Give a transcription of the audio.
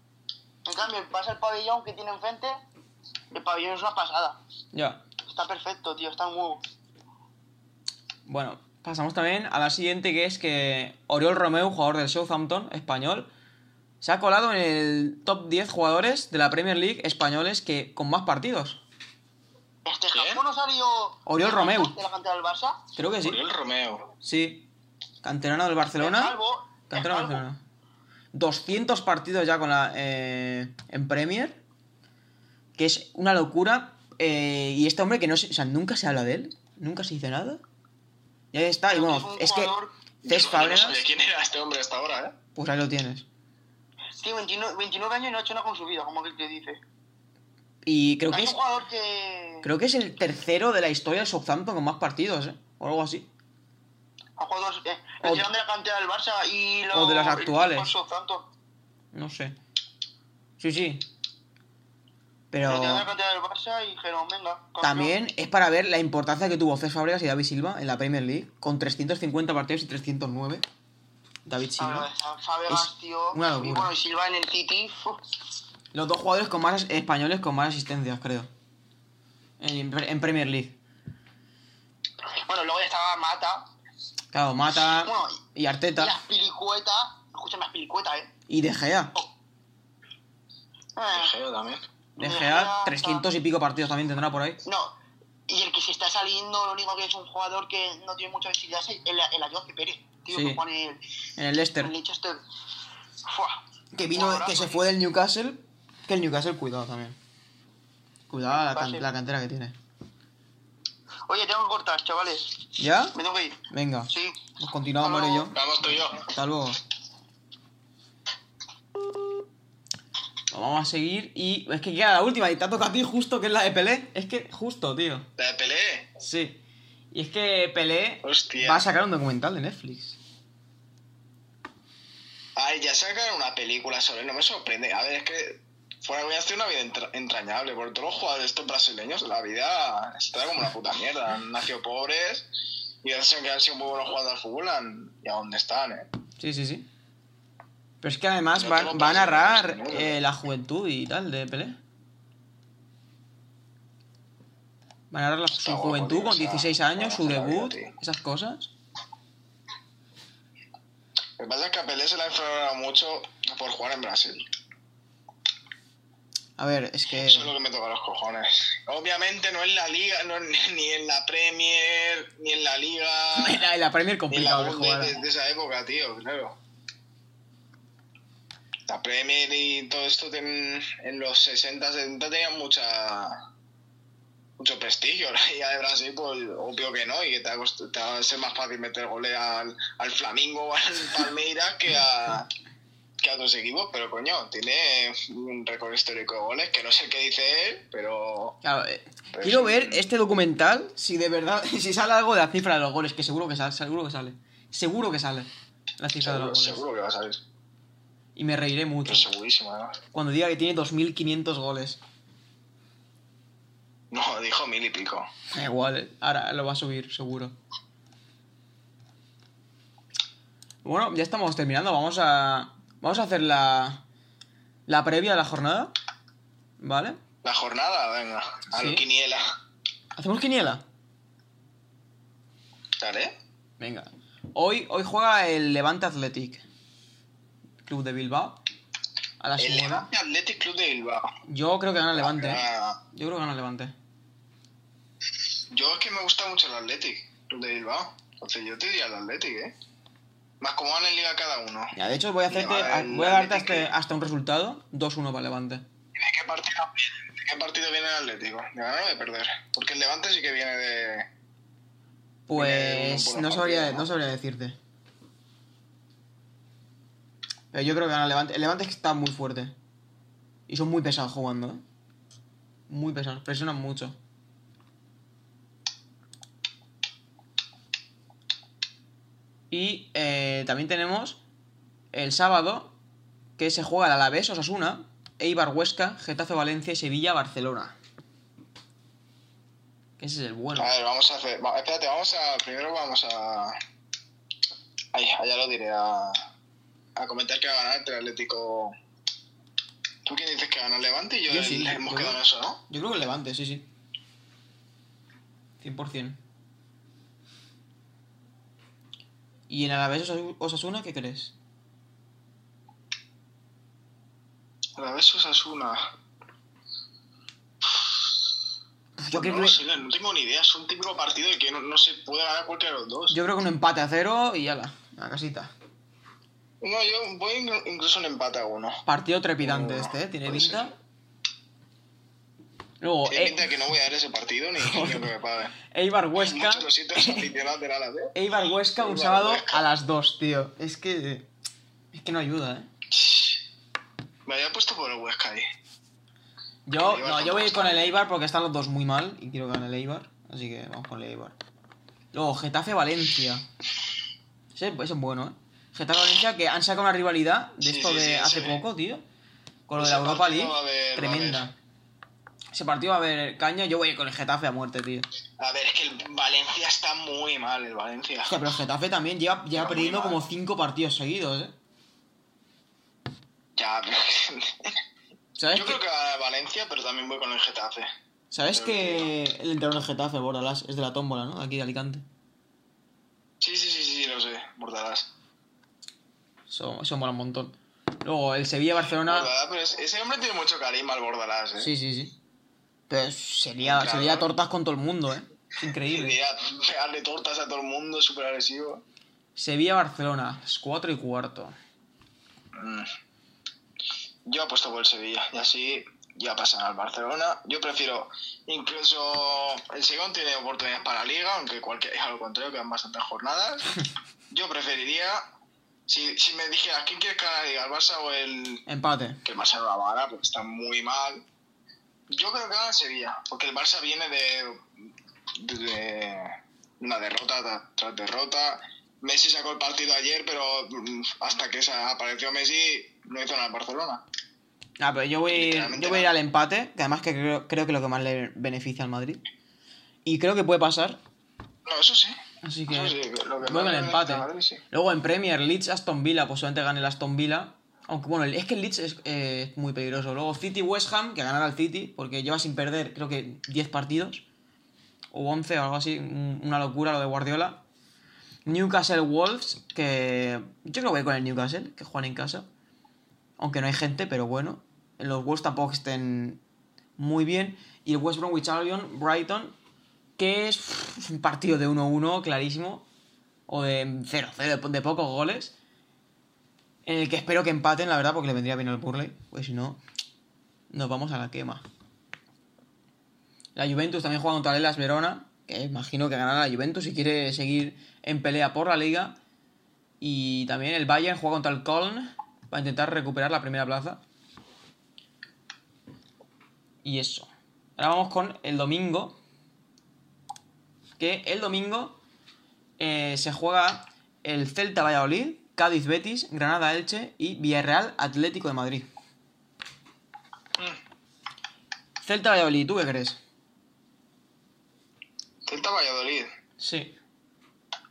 En cambio, pasa el pabellón que tiene enfrente, el pabellón es una pasada. ya. Está perfecto, tío, está nuevo. Bueno, pasamos también a la siguiente que es que Oriol Romeu, jugador del Southampton, español, se ha colado en el top 10 jugadores de la Premier League españoles que con más partidos. Este ¿Quién? Japón no salió. Oriol de- Romeu. De la cantera del Barça. Creo que sí. Oriol Romeo. Sí. Canterano del Es Barcelona. calvo, es Canterano del calvo. Barcelona. 200 partidos ya con la eh, en Premier. Que es una locura. Eh, y este hombre que no se, o sea, nunca se habla de él. Nunca se dice nada. Ya está. Y Creo bueno, que es es un que jugador- Cesc Yo no- yo no Fábregas, sabía quién era este hombre hasta ahora, ¿eh? pues ahí lo tienes. Tiene 29, 29 años y no ha hecho nada con su vida, como que te dice. Y creo que Hay un es, jugador que creo que es el tercero de la historia del Southampton con más partidos, ¿eh? O algo así. ha jugado eh, O- el tirón de la cantera del Barça y lo, o de las el- actuales. con Southampton. No sé. Sí, sí. El Pero tirón de la cantera del Barça y dijeron, venga. campeón. también es para ver la importancia que tuvo César Fábregas y David Silva en la Premier League, con 350 partidos y 309. David Claro, Silva. Fa- Fábregas, Es tío. una Y locura. bueno, y Silva en el City. fu, Los dos jugadores con más españoles con más asistencias, creo. En, en Premier League. Bueno, luego ya estaba Mata. Claro, Mata Bueno, y Y las Arteta pilicuetas. Escúchame, las pilicuetas, eh. y De Gea. Eh, Geo también. De De Gea, Gea, 300 y pico partidos también tendrá por ahí. No. Y el que se está saliendo, lo único que es un jugador que no tiene mucha visibilidad es el, el Ayoce Pérez. Tío, Sí. que pone el, En el Leicester. el Leicester. Fua. Que vino, Jugadorazo, que se tío. fue del Newcastle. Que el Newcastle, cuidado también. Cuidado la, can- Newcastle. la cantera que tiene. Oye, tengo que cortar, chavales. ¿Ya? Me tengo que ir. Venga. Sí. Pues continuamos, Mario y yo. Vamos tú y yo. Hasta luego. Vamos a seguir y... Es que queda la última y te ha tocado a ti justo, que es la de Pelé. Es que justo, tío. La de Pelé. Sí. Y es que Pelé Hostia. va a sacar un documental de Netflix. Ay, ya sacaron una película sobre él, no me sorprende. A ver, es que fuera voy a hacer una vida entra- entrañable, porque todos los jugadores estos brasileños, la vida está como una puta mierda. Han nacido pobres y han sido, que han sido muy buenos jugando al fútbol han- y a dónde están, ¿eh? Sí, sí, sí. Pero es que además No va, tengo va a pasión, narrar no, no. eh, la juventud y tal de Pelé. Va a narrar la- su Está guapo, juventud tío, con o sea, 16 años, su vamos a la debut, vida, tío. esas cosas. Lo que pasa es que a Pelé se le ha infravalorado mucho por jugar en Brasil. A ver, es que... Eso es lo que me toca los cojones. Obviamente no en la liga, no en- ni en la Premier, ni en la liga, En la, en la Premier ni en la complicado que Bundesliga jugar. de, de esa época, tío, claro. La Premier y todo esto ten- en los 60, 70 tenían mucha mucho prestigio. La liga de Brasil, pues obvio que no, y que te va a, cost- te va a ser más fácil meter goles al, al Flamingo o al Palmeiras que a que a otros equipos, pero coño, tiene un récord histórico de goles, que no sé qué dice él, pero Claro, eh, Pero quiero sí. ver este documental si de verdad, si sale algo de la cifra de los goles, que seguro que sale, seguro que sale. Seguro que sale la cifra de seguro, los goles. seguro que va a salir. Y me reiré mucho Pero segurísimo, además. cuando diga que tiene 2.500 goles. No, dijo mil y pico. Da Igual, eh, ahora lo va a subir, seguro. Bueno, ya estamos terminando. Vamos a, Vamos a hacer la, la previa de la jornada. ¿Vale? La jornada, venga. A lo Sí. quiniela. ¿Hacemos quiniela? ¿Dale? Venga. Hoy, hoy juega el Levante Athletic. Club de Bilbao. A las El 9. Levante Athletic Club de Bilbao. Yo creo que gana el Levante. ¿eh? Ah, Yo creo que gana el Levante. yo es que me gusta mucho el Athletic Club de Bilbao. Entonces yo te diría el Athletic, ¿eh? Más como van en liga cada uno. Ya, de hecho, voy a hacerte, Lleva a- el voy a darte Athletic. hasta, hasta un resultado. 2-1 para el Levante. ¿Y de qué partido, de qué partido viene el Atlético? ¿De ganar o de perder? Porque el Levante sí que viene de... Tiene un Pues buen no partido, sabría, ¿no? no sabría decirte. Pero yo creo que gana el Levante. El Levante es que está muy fuerte. Y son muy pesados jugando, ¿eh? Muy pesados. Presionan mucho. Y eh, también tenemos el sábado que se juega el Alavés Osasuna, Eibar Huesca, Getafe Valencia y Sevilla Barcelona. Que ese es el bueno. A ver, vamos a hacer... va, espérate, vamos a... Primero vamos a... Ay, allá lo diré. A, a comentar que va a ganar el Atlético... ¿Tú quién dices que gana el Levante? Y yo, Yo sí, el- hemos yo- quedado en eso, ¿no? Yo creo que Levante, sí, sí. 100%. ¿Y en Alavés Osasu- Osasuna qué crees? A la vez Osasuna. Uf, Yo Yo creo, no, lo que, sé, no tengo ni idea. Es un típico partido en que no, no se puede ganar cualquiera de los dos. yo creo que un empate a cero y ala, a la casita. No, yo voy in- incluso un empate a uno. Partido trepidante No, este, ¿eh? Tiene Oh, puede pinta. Luego, Tiene eh, pinta que no voy a ver ese partido ni ni creo que me paguen. Eibar Huesca. Mucho lo siento, los aficionados del Alavés. Eibar Huesca un Eibar sábado Huesca. a las 2, tío. Es que. Es que no ayuda, ¿eh? Me había puesto por el Huesca ahí. Yo, El Eibar no, yo tampoco voy a ir está con el Eibar porque están los dos muy mal y quiero ganar el Eibar. Así que vamos con el Eibar. Luego, Getafe-Valencia. Ese, ese es bueno, ¿eh? Getafe-Valencia que han sacado una rivalidad de Sí, esto sí, de sí, hace sí. poco, tío. Con lo de Ese la Europa partido League. va a haber- va a tremenda. Ese partido va a haber caña. Yo voy a ir con el Getafe a muerte, tío. A ver, es que el Valencia está muy mal, el Valencia. Hostia, pero el Getafe también lleva, lleva Pero eh. muy perdiendo mal. como 5 partidos seguidos, ¿eh? Ya, ¿Sabes Yo que, creo que va a Valencia, pero también voy con el Getafe. ¿sabes creo que el entrenador del Getafe, Bordalás, es de la tómbola, ¿no? Aquí de Alicante. Sí, sí, sí, sí, lo sé, Bordalás. Eso, eso mola un montón. Luego, el Sevilla-Barcelona. Bordalás, pero es- ese hombre tiene mucho carisma, el Bordalás, ¿eh? Sí, sí, sí. Pero sería, Claro. sería tortas con todo el mundo, ¿eh? Es increíble. Debería pegarle tortas a todo el mundo, súper agresivo. Sevilla-Barcelona, es 4 y cuarto. Mm. Yo apuesto por el Sevilla y así ya pasan al Barcelona. Yo prefiero, incluso el Segón tiene oportunidades para la Liga, aunque cualquier, es algo contrario, quedan bastantes jornadas. Yo preferiría, si, si me dijeras quién quieres que gane la Liga, el Barça o el. Empate. que el Barça no la va a ganar porque está muy mal. Yo creo que gana el Sevilla, porque el Barça viene de, de una derrota tra- tras derrota. Messi sacó el partido ayer, pero mm, hasta que se apareció Messi no hizo nada el Barcelona. Ah, pero yo voy, a ir- Literalmente yo voy a ir nada. al empate, que además que creo, creo que es lo que más le beneficia al Madrid. Y creo que puede pasar, No, eso sí. así Eso sí, que... lo voy que con más el me empate. gusta de Madrid, sí. Luego en Premier, Leeds-Aston Villa, pues solamente gane el Aston Villa. Aunque bueno, es que el Leeds es eh, muy peligroso. Luego City-West Ham, que ganará el City, porque lleva sin perder creo que 10 partidos. O 11 o algo así, un- una locura lo de Guardiola. Newcastle Wolves, que yo creo que voy con el Newcastle, que juegan en casa. Aunque no hay gente, pero bueno. Los Wolves tampoco estén muy bien. Y el West Bromwich Albion, Brighton, que es pff, un partido de 1-1 clarísimo. O de 0-0, de, po- de pocos goles. En el que espero que empaten, la verdad, porque le vendría bien al Burley. Pues si no, nos vamos a la quema. La Juventus también juega contra el Hellas Verona. Que imagino que ganará la Juventus si quiere seguir en pelea por la liga. Y también el Bayern juega contra el Köln para intentar recuperar la primera plaza. Y eso. Ahora vamos con el domingo. Que el domingo eh, se juega el Celta Valladolid, Cádiz Betis, Granada Elche y Villarreal Atlético de Madrid. Celta Valladolid, ¿tú qué crees? Celta Valladolid. Sí.